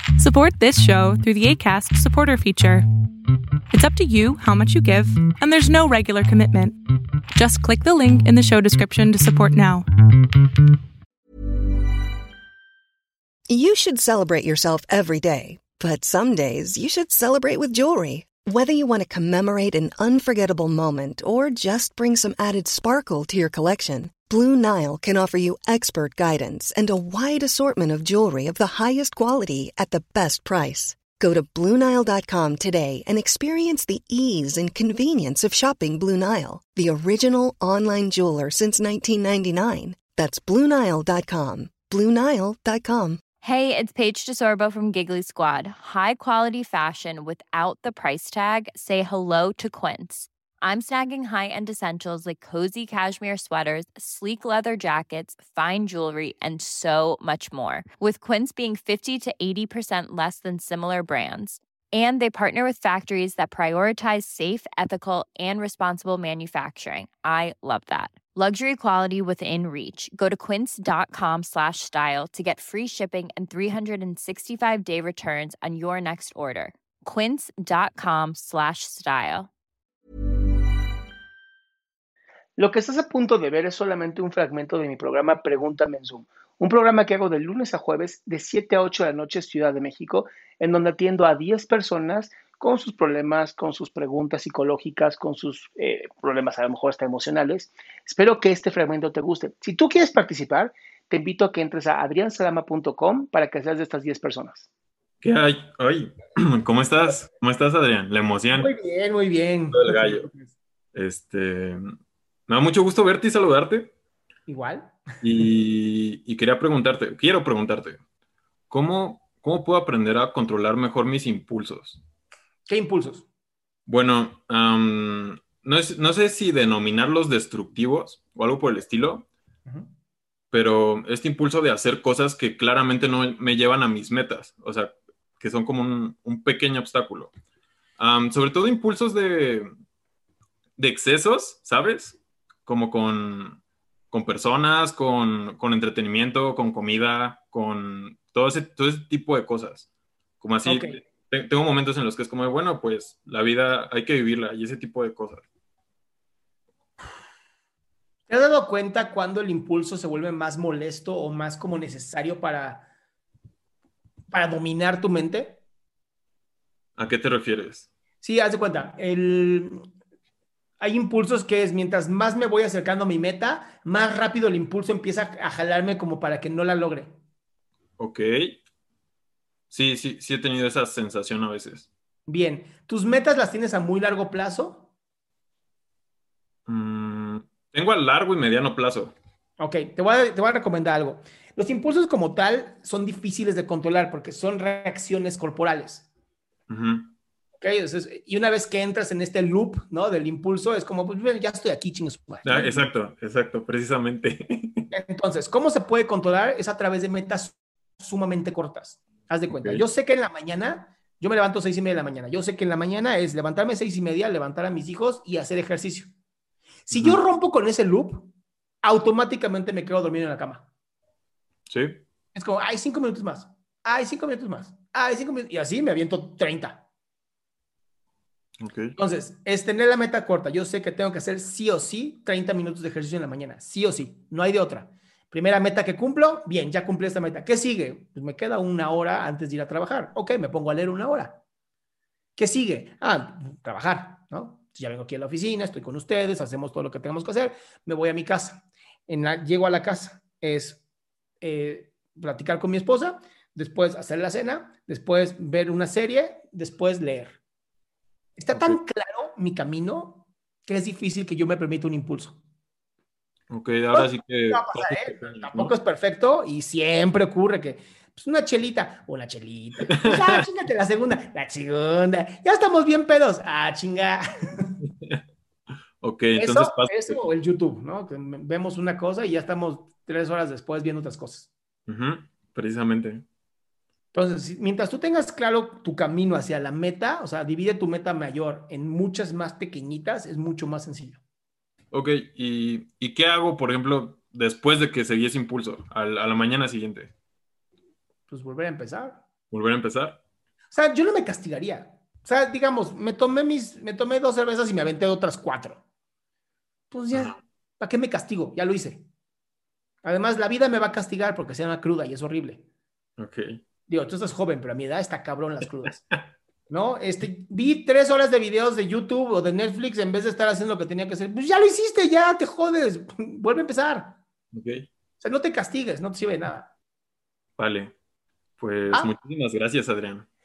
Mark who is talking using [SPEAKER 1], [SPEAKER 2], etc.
[SPEAKER 1] Support this show through the ACAST supporter feature. It's up to you how much you give, and there's no regular commitment. Just click the link in the show description to support now.
[SPEAKER 2] You should celebrate yourself every day, but some days you should celebrate with jewelry. Whether you want to commemorate an unforgettable moment or just bring some added sparkle to your collection, Blue Nile can offer you expert guidance and a wide assortment of jewelry of the highest quality at the best price. Go to BlueNile.com today and experience the ease and convenience of shopping Blue Nile, the original online jeweler since 1999. That's BlueNile.com. BlueNile.com.
[SPEAKER 3] Hey, it's Paige DeSorbo from Giggly Squad. High quality fashion without the price tag? Say hello to Quince. I'm snagging high end essentials like cozy cashmere sweaters, sleek leather jackets, fine jewelry, and so much more. With Quince being 50 to 80% less than similar brands. And they partner with factories that prioritize safe, ethical, and responsible manufacturing. I love that. Luxury quality within reach. Go to quince.com slash style to get free shipping and 365 day returns on your next order. Quince.com slash style.
[SPEAKER 4] Lo que estás a punto de ver es solamente un fragmento de mi programa Pregúntame en Zoom, un programa que hago de lunes a jueves de 7 a 8 de la noche Ciudad de México, en donde atiendo a 10 personas con sus problemas, con sus preguntas psicológicas, con sus eh, problemas a lo mejor hasta emocionales. Espero que este fragmento te guste. Si tú quieres participar, te invito a que entres a adriansalama.com para que seas de estas 10 personas.
[SPEAKER 5] ¿Qué hay? Ay, ¿cómo estás? ¿Cómo estás, Adrián? La emoción.
[SPEAKER 6] Muy bien, muy bien.
[SPEAKER 5] Todo el gallo. Este, me da mucho gusto verte y saludarte.
[SPEAKER 6] Igual.
[SPEAKER 5] Y, y quería preguntarte, quiero preguntarte, ¿cómo, ¿cómo puedo aprender a controlar mejor mis impulsos?
[SPEAKER 6] ¿Qué impulsos?
[SPEAKER 5] Bueno, no, es- no sé si denominarlos destructivos o algo por el estilo, pero este impulso de hacer cosas que claramente no me llevan a mis metas, o sea, que son como un, un pequeño obstáculo. Sobre todo impulsos de, de excesos, ¿sabes? Como con, con personas, con, con entretenimiento, con comida, con todo ese, todo ese tipo de cosas. Como así. Te- tengo momentos en los que es como, bueno, pues la vida hay que vivirla y ese tipo de cosas.
[SPEAKER 6] ¿Te has dado cuenta cuando el impulso se vuelve más molesto o más como necesario para, para dominar tu mente?
[SPEAKER 5] ¿A qué te refieres?
[SPEAKER 6] Sí, haz de cuenta. El... Hay impulsos que es mientras más me voy acercando a mi meta, más rápido el impulso empieza a jalarme como para que no la logre.
[SPEAKER 5] Ok. Sí, sí, sí he tenido esa sensación a veces.
[SPEAKER 6] Bien, ¿tus metas las tienes a muy largo plazo?
[SPEAKER 5] Mm, tengo a largo y mediano plazo.
[SPEAKER 6] Ok, te voy, a, te voy a recomendar algo. Los impulsos como tal son difíciles de controlar porque son reacciones corporales.
[SPEAKER 5] Ujú.
[SPEAKER 6] Ok, Entonces, y una vez que entras en este loop, ¿no? Del impulso, es como, pues ya estoy aquí, chingos.
[SPEAKER 5] Ah, exacto, exacto, precisamente.
[SPEAKER 6] Entonces, ¿cómo se puede controlar? Es a través de metas sumamente cortas. Haz de cuenta.
[SPEAKER 5] Ok.
[SPEAKER 6] Yo sé que en la mañana, yo me levanto seis y media de la mañana. Yo sé que en la mañana es levantarme seis y media, levantar a mis hijos y hacer ejercicio. Si yo
[SPEAKER 5] Ujú.
[SPEAKER 6] rompo con ese loop, automáticamente me quedo dormido en la cama.
[SPEAKER 5] Sí,
[SPEAKER 6] Es como, hay cinco minutos más. Hay cinco minutos más. Hay cinco minutos. Y así me aviento 30.
[SPEAKER 5] ok.
[SPEAKER 6] Entonces, es tener la meta corta. Yo sé que tengo que hacer sí o sí 30 minutos de ejercicio en la mañana. Sí o sí. No hay de otra. Primera meta que cumplo, bien, ya cumplí esta meta. ¿Qué sigue? Pues me queda una hora antes de ir a trabajar. Ok, me pongo a leer una hora. ¿Qué sigue? Ah, trabajar, ¿no? Ya vengo aquí a la oficina, estoy con ustedes, hacemos todo lo que tenemos que hacer, me voy a mi casa. En la- llego a la casa, es eh, platicar con mi esposa, después hacer la cena, después ver una serie, después leer. Está tan claro mi camino que es difícil que yo me permita un impulso.
[SPEAKER 5] Ok, ahora sí que...
[SPEAKER 6] No va a pasar, ¿eh? Tampoco es perfecto y siempre ocurre que pues una chelita, una chelita. Pues, ah, chingate la segunda, la segunda. Ya estamos bien pedos. Ah, chinga.
[SPEAKER 5] Ok, entonces
[SPEAKER 6] Eso,
[SPEAKER 5] pasa-
[SPEAKER 6] eso o el YouTube, ¿no? Que vemos una cosa y ya estamos tres horas después viendo otras cosas.
[SPEAKER 5] Ujú, precisamente.
[SPEAKER 6] Entonces, mientras tú tengas claro tu camino hacia la meta, o sea, divide tu meta mayor en muchas más pequeñitas, es mucho más sencillo.
[SPEAKER 5] Ok, ¿y, y qué hago, por ejemplo, después de que seguí ese impulso, al- a la mañana siguiente?
[SPEAKER 6] pues volver a empezar.
[SPEAKER 5] Volver a empezar.
[SPEAKER 6] O sea, yo no me castigaría. O sea, digamos, me tomé mis, me tomé dos cervezas y me aventé otras cuatro. Pues ya, ¿para qué me castigo? Ya lo hice. Además, la vida me va a castigar porque sea una cruda y es horrible.
[SPEAKER 5] Ok.
[SPEAKER 6] Digo, tú estás joven, pero a mi edad está cabrón las crudas. ¿No? Este, vi tres horas de videos de YouTube o de Netflix en vez de estar haciendo lo que tenía que hacer. Pues ya lo hiciste, ya te jodes. Vuelve a empezar. O sea, no te castigues, no te sirve de nada.
[SPEAKER 5] Vale. Pues
[SPEAKER 4] Ah.
[SPEAKER 5] muchísimas gracias, Adrián.